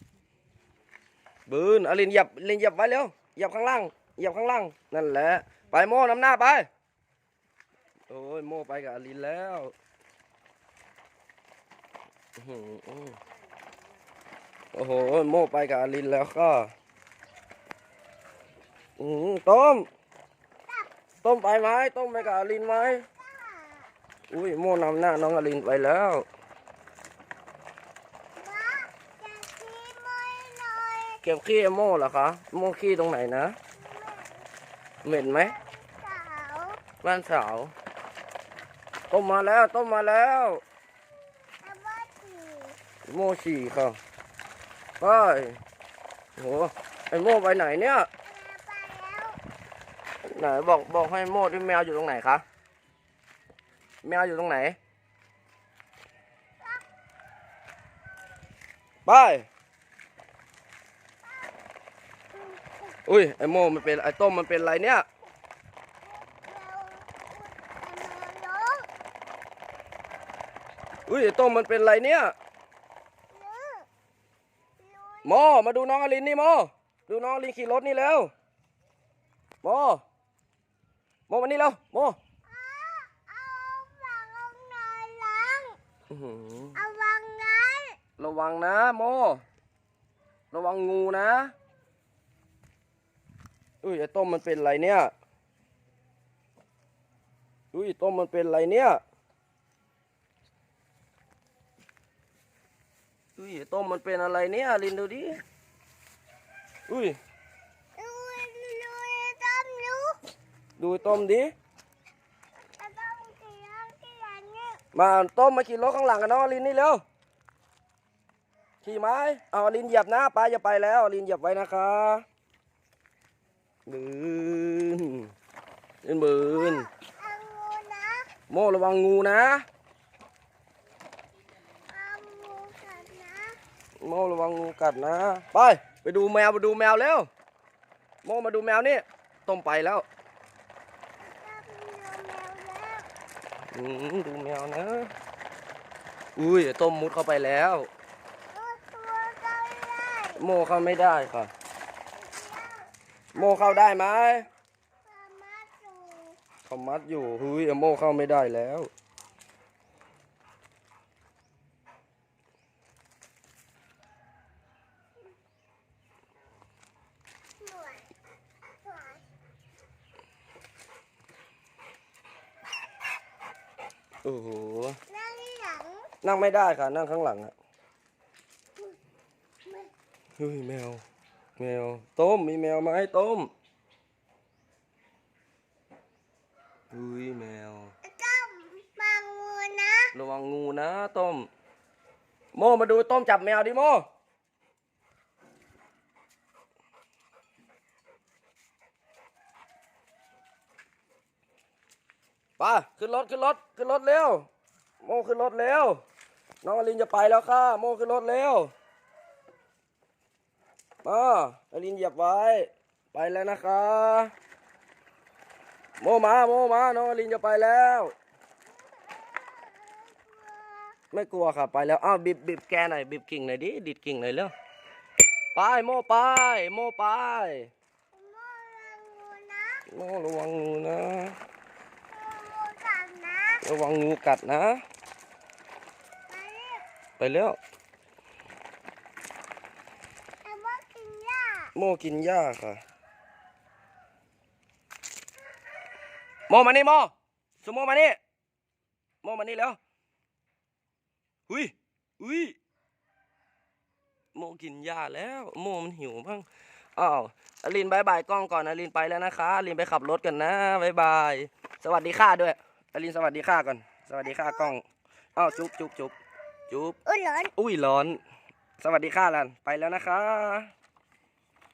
บืนอลินเหยียบอลินเหยียบไว้เร็วเหยียบข้างล่างเหยียบข้างล่างนั่นแหละ ไปโม่นำหน้าไปโอ้ยโม่ไปกับอลินแล้วโอ้โหโม่ไปกับอลินแล้วก็หือต้มต้มไปไหมต้มไปกับอลินไหมอุ้ยโม่นำหน้าน้องอลินไปแล้ว ว่าจะขี้ไม่หน่อย เก็บขี้ไอ้โม่เหรอคะโม่ขี้ตรงไหนนะ เหม็นไหมสาวบ้านสาวต้มมาแล้วต้มมาแล้วแต่ว่าสีโม่ฉี่ค่ะไปโหไอโม่ไปไหนเนี่ยไปแล้วไหนบอกบอกให้โม่ที่แมวอยู่ตรงไหนคะแมวอยู่ตรงไหนไป อุ้ยไอโม่มันเป็นไอต้มมันเป็นอะไรเนี่ยเราอุดอันนอนอุ้ยไอต้มมันเป็นอะไรเนี่ยลุงโมมาดูน้องอลินนี่โมดูน้องอลินขี่รถนี่เร็วโมโมมานี่เร็วโมเอาวางลงหน่อยหลังอื้อหือเอาวางนั้นระวังนะ โม ระวังงูนะ อุ้ยไอ้ต้มมันเป็นอะไรเนี่ย อุ้ยต้มมันเป็นอะไรเนี่ย อุ้ยไอ้ต้มมันเป็นอะไรเนี่ยลินดูดิ อุ้ยลุยลุยต้มลุกดูไอ้ต้มดิจะต้องเสียงที่อันนี้มาต้มมาขี่รถข้างหลังกันน้องอลินนี่เร็ว ขี่ไหมเอาอลินเหยียบนะป้าอย่าไปแล้วอลินเหยียบไว้นะคะ บืนเล่นบืนเอางูนะโมระวังงูนะเอางูกัดนะโมระวังงูกัดนะ ไป ไปดูแมวไปดูแมวเร็วโมมาดูแมวนี่ต้มไปแล้วต้มเนื้อแมวแล้วอืมดูแมวนะ อุ้ยต้มมุดเข้าไปแล้วตัวตัวก็ได้โมเข้าไม่ได้ค่ะ โมเข้าได้ไหมสามารถดูเขามัดอยู่เฮ้ยโมเข้าไม่ได้แล้วหน่วยหน่วยโอ้โห นั่งหลัง นั่งไม่ได้ค่ะ นั่งข้างหลังอะไม่เฮ้ยแมว แมวต้มมีแมวไหมต้มเฮ้ยแมวต้มมางูนะระวังงูนะต้ม โมมาดูต้มจับแมวดิโมไปขึ้นรถขึ้นรถขึ้นรถเร็วโมขึ้นรถเร็วน้องอลินจะไปแล้วค่ะ โมขึ้นรถเร็ว มาอลินเหยียบไว้ ไปแล้วนะคะ โมมาโมมาน้องอลินจะไปแล้ว ไม่กลัวค่ะไปแล้ว อ้าวบิบบิบแกหน่อยบิบกิ่งหน่อยดิดิดกิ่งหน่อยเร็วไปโมไปโมไปโมรังงูนะโมระวังงูนะงูกัดนะระวังงูกัดนะ ไปเรียกไปแล้ว แต่ว่ากินหญ้า โมกินหญ้าค่ะ โมมานี่โมสมโมมานี่โมมานี่แล้วหุยหุยโมกินหญ้าแล้ว โมมันหิวบ้างอ้าวอลินบายบายกล้องก่อนอลินไปแล้วนะคะอลินไปขับรถกันนะบายบาย สวัสดีค่ะด้วยอลินสวัสดีค่ะก่อน สวัสดีค่ะกล้องอ้าวจุ๊บจุ๊บจุ๊บจุ๊บอุ้ยร้อนอุ้ยร้อน สวัสดีค่ะลันไปแล้วนะคะ